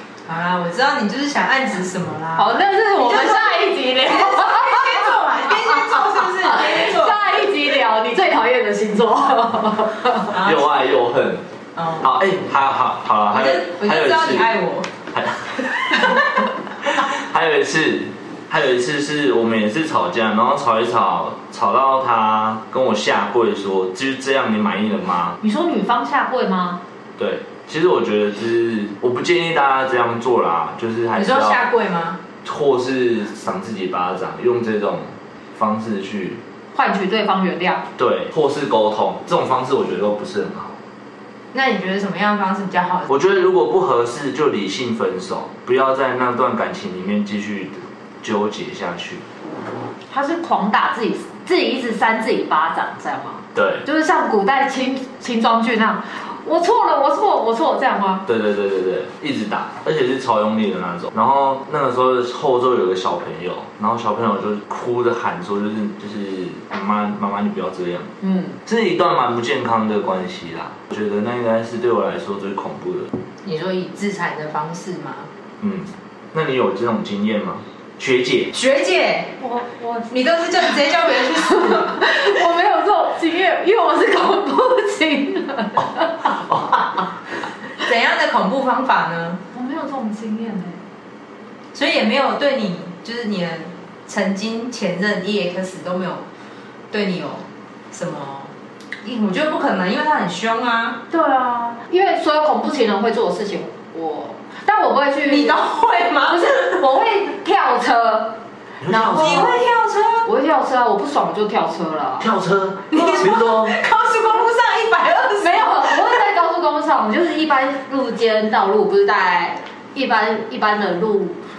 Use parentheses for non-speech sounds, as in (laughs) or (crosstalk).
好啦，我知道你就是想暗指什么啦。 (laughs) 好，那是我们下一集聊。先做嘛，的星座。啊又爱又恨。哦，好，哎、还有好好了，我还有就我还就有知一道你次，爱我，还 (laughs) 还有一次，还有一次是我们也是吵架，然后吵一吵，吵到他跟我下跪说，就是这样，你满意了吗？ (laughs) 你说女方下跪吗？对，其实我觉得就是我不建议大家这样做啦，就是还你是说要下跪吗？或是赏自己巴掌，用这种方式去换取对方原谅。对，或是沟通这种方式，我觉得都不是很好。那你觉得什么样的方式比较好？我觉得如果不合适，就理性分手，不要在那段感情里面继续纠结下去。他是狂打自己，自己一直扇自己巴掌，这样吗？对，就是像古代清清装剧那样，我错了，我错，我错，这样吗？对对对对对，一直打，而且是超用力的那种。然后那个时候后座有个小朋友，然后小朋友就是哭着喊说，就是就是妈妈妈妈你不要这样，嗯，这是一段蛮不健康的关系啦。我觉得那应该是对我来说最恐怖的。你说以制裁的方式吗？嗯，那你有这种经验吗？学姐，学姐，我我你都是叫直接叫别人去死，(laughs) (laughs) (laughs) 我没有这种经验，因为我是恐怖情人，怎样的恐怖方法呢？我没有这种经验哎、所以也没有对你，就是你的曾经前任 EX 都没有对你有什么，我觉得不可能，因为他很凶啊，对啊，因为所有恐怖情人会做的事情，我但我不会去，你都会吗？不是，我会跳车，然后你会跳车？我会跳车，啊我不爽我就跳车了。跳车？你比如说，高速公路上一百二十，没有，我会在高速公路上，我就是一般路肩道路，不是在一般一般的路，